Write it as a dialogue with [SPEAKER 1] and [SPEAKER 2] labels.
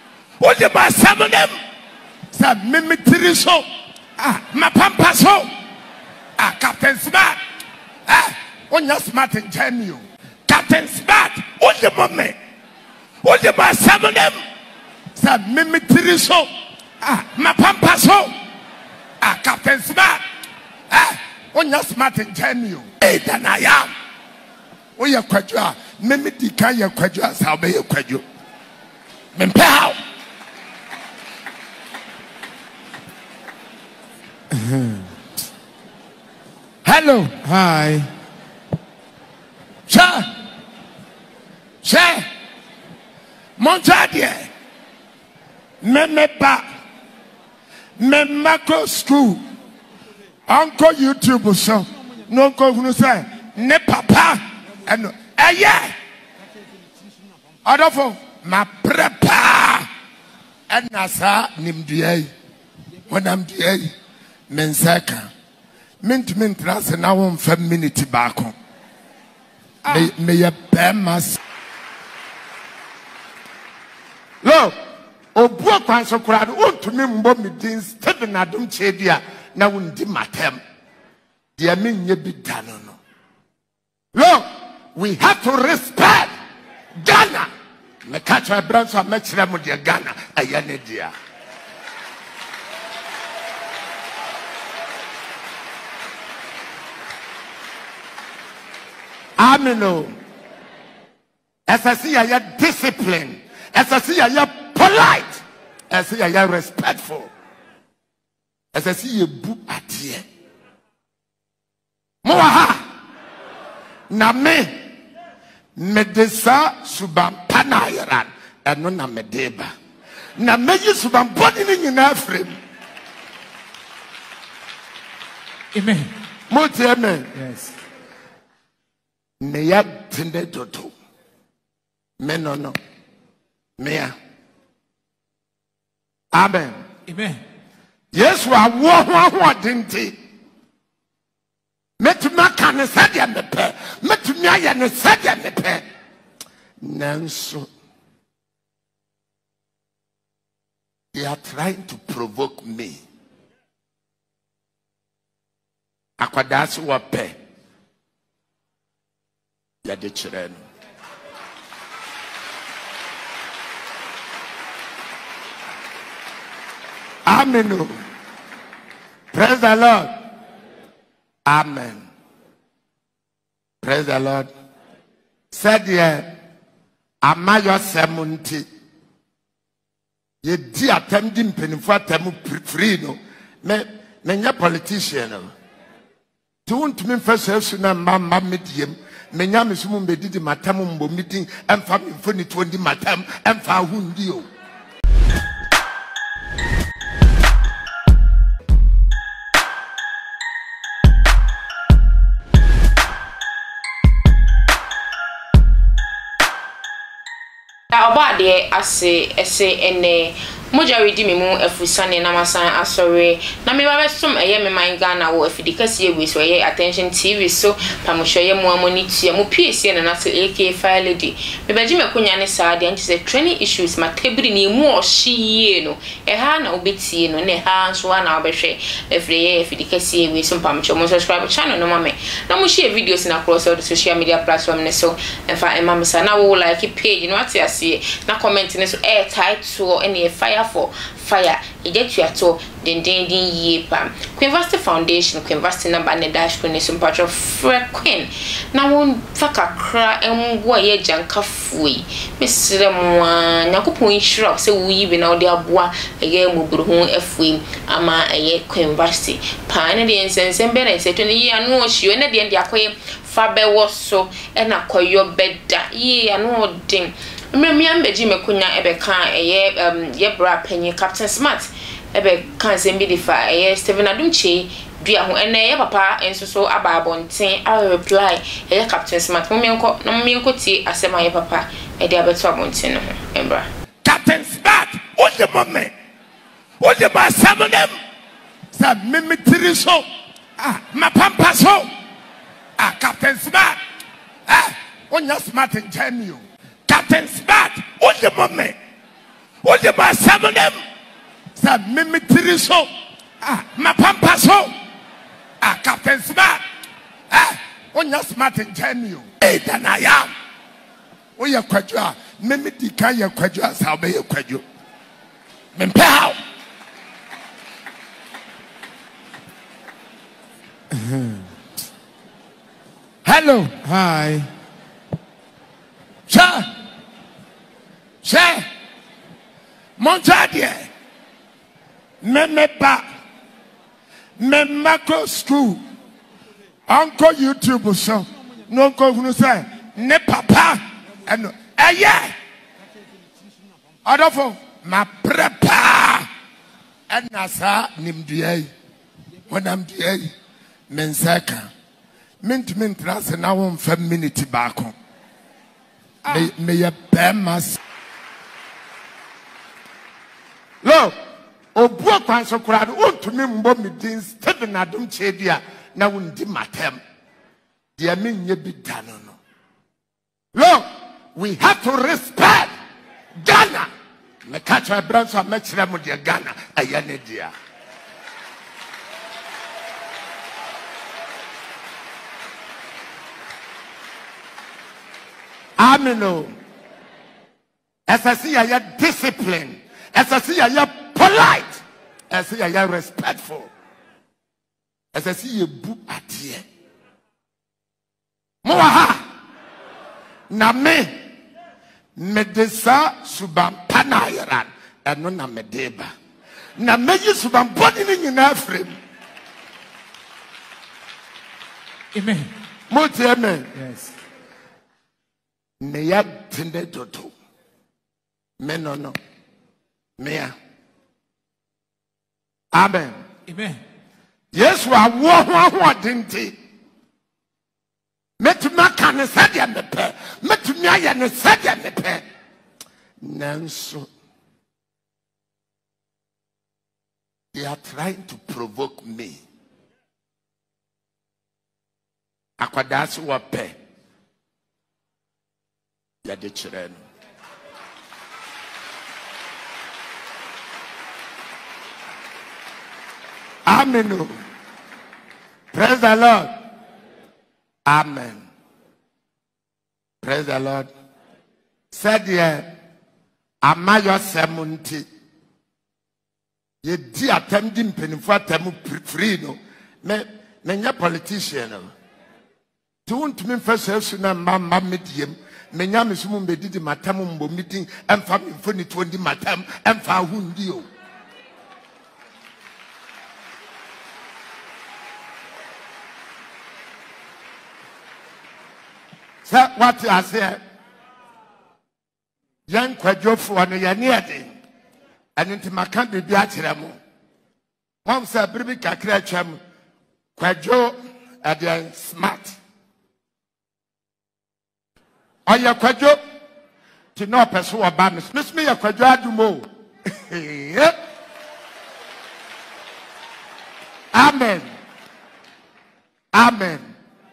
[SPEAKER 1] wode mɔ asɛm nem sɛ meme tiri so mapampa so captain smart. Ɛ wonya smart mi o captain smart wode mɔ me wode mɔ asɛm nem sɛ meme tiri so mapampa so captain smart. Ɛ wonya smart nkyɛn mi o ee danaya woyɛ kwadwo a meme di kan yɛ kwadwo a saa wobɛyɛ kwadwo mempɛ haw hello.
[SPEAKER 2] Hi.
[SPEAKER 1] hwɛ hwɛ monto adeɛ meme ba. Memma kɔ skul ɔnkɔ youtube so na ɔnkɔhunu sɛ ne papa. Ɛno ɛyɛ ɔdɔfo maprɛ paa ɛna saa nimdua yi. Wɔnam dua yi. Me nsa ka. Mentumi ntena ase na womfa minute baako. Me- meyɛ bɛrima lo obu akwan so koraa no wontumi mmɔ me din stephen adom kyerɛ di a na wondi deɛ menyɛ bi da no no. Lo we have to respect ghana meka kyerɛ berɛ nso a mɛkyerɛ mo deɛ ghana ɛyɛ ne dea. Amen o. Ɛsɛ sɛ yɛyɛ discipline. Ɛsɛ sɛ yɛyɛ polite. Ɛsɛ sɛ yɛyɛ respectful. Ɛsɛ sɛ yɛbu adeɛ. Mowɔ ha. Na me mede saa subampa no ayera ɛno na mede ba na mɛyi subampɔne no nyinaa afiri m
[SPEAKER 2] Amen.
[SPEAKER 1] motie me
[SPEAKER 2] Yes.
[SPEAKER 1] meyɛ tene dodo me no no. Mea. Amen.
[SPEAKER 2] Amen.
[SPEAKER 1] yesu awoɔ ho ahoɔden nti mɛtumi aka ne sɛdeɛ mepɛ mɛtumi ayɛ ne sɛdeɛ mepɛ nanso they are trying to provoke me. Akwadaa so wɔpɛ yɛde no. Amen. Praise the lord. Amen. Praise the lord. Sɛdeɛ amayɔsɛm nti yɛdi atɛm di mpanimfoɔ atɛm free no. Me menyɛ politician no. Nti wontumi mfa saa su no mma mma mediem menya me so mu mbɛdidi matam mbɔ me din ɛmfa me mfonitoɔ ndi matam ɛmfa aho
[SPEAKER 3] ɔbaa deɛ ase ɛsɛ ɛnɛ mogya redi me mu afusane na masan asɔre na meba bɛsom ɛyɛ me man ghana wɔ afidi kɛseɛ wei so ɛyɛ attention tv so pamohwɛyɛ mu amo ne tua mu pie sie nana sɛ ak fire lady mebɛgye m'akonya ne saa deɛ nkyɛ sɛ training issues matabiri ne ɛmu ɔhye yie no ɛha na wobɛtie no na ɛha nso a na wobɛhwɛ afiri ɛyɛ afidi kɛseɛ wei so mpamokyɛ mu subscribe channel no ma me na mohyɛ videos no akorɔ sɛ wode social media platform ne so ɛmfa ɛma me saa na wowo like page no wate aseɛ na comment ne so ɛyɛ title ɛne yɛ fire for fire ɛgya tuato dendenden yie pam quinvasty foundation quinvasty number ne dashboard ne so mpatwɛ frɛ queen na wɔmfa kakra mboa ɛyɛ agyankafoɔ yi mesrɛ mo a nyankopɔn nhyira sɛ woyi bi na wode aboa ɛyɛ mmɔborɔhu afuo yi ama ɛyɛ quinvasty paa ne deɛ nsɛnsɛm bɛ na ɛsɛ to no yie ano ɔhyio ɛne deɛ de akɔyɛ fa bɛwɔ so ɛna kɔyɔ bɛda yie ano ɔden mmemme mbɛgye mɛkonya ɛbɛka ɛyɛ um, yɛ bra panyin captain smart ɛbɛka nsɛm bi de fa ɛyɛ stephen adumkye dua ho ɛnɛ ɛyɛ papa nso so aba abɔnten a reply ɛyɛ captain smart. Mo mmɛnkɔ na mo mmɛnkɔ tie asɛm a ɛyɛ papa ɛde abɛto abɔnten no ho ɛmbra.
[SPEAKER 1] captain smart wode mɔ me wode mɔ asɛm nem sɛ meme tiri so mapampa so. A captain smart. Ɛ wonya smart nkyɛn mi o captain smart wode mɔ me wode ma asɛm nem sɛ meme tiri so ah, mapampa so ah, captain smart ah, wonya smart nkyɛn ni o ei danaya woyɛ kwadwo a meme di kan yɛ kwadwo a saa wobɛyɛ kwadwo mempɛ haw hello.
[SPEAKER 2] Hi.
[SPEAKER 1] Monto adeɛ meme ba. Memma kɔ skul ɔnkɔ youtube so. Na ɔnkɔhunu sɛ ne papa. Ɛno ɛyɛ ɔdɔfo maprɛ paa ɛna saa nimdua yi wɔnam dua yi me nsa ka mentumi ntena ase na womfa minute baako Me- meyɛ bɛrima s- lo obu akwan so koraa no wontumi mmɔ me din stephen adom kyerɛ di a na wondi matam. Deɛ menyɛ bi da no no. We have to respect ghana. Meka kyerɛ berɛ nso a mɛkyerɛ mo deɛ ghana ɛyɛ ne dea. Amen o. Ɛsɛ sɛ yɛyɛ discipline ɛsɛ sɛ yɛyɛ polite. Ɛsɛ sɛ yɛyɛ respectful. Ɛsɛ sɛ yɛbu adeɛ mowɔ ha. Na me. Mede saa subampa no ayera ɛno na mede ba. Na mɛyi subampɔne no nyinaa afiri m
[SPEAKER 2] Amen.
[SPEAKER 1] motie me
[SPEAKER 2] Yes.
[SPEAKER 1] meyɛ tene dodo. Me no no mea amen.
[SPEAKER 2] Amen.
[SPEAKER 1] yesu awoɔ ho ahoɔden nti mɛtumi aka ne sɛdeɛ mepɛ. Mɛtumi ayɛ ne sɛdeɛ mepɛ. Nanso they are trying to provoke me. Akwadaa so wɔpɛ yɛde kyerɛ no amen. Praise the lord. Amen. Praise the lord. Sɛdeɛ amayɔsɛm nti. Yɛdi atam di mpanimfoɔ pir- free no. Me menyɛ politician no nti wontumi mfa saa su no mma mma mediem menya me so mu mbɛdidi matam mbɔ me din ɛmfa me matam ɛmfa sɛ wate aseɛ yɛn kwadwofoɔ no yɛne yɛden ɛno nti maka biribi akyerɛ mo mom sɛ bere kakra atwam kwadwo smart. Ɔyɛ kwadwo nti na ɔpɛ so wɔba no me so meyɛ kwadwo adom o amen. Amen.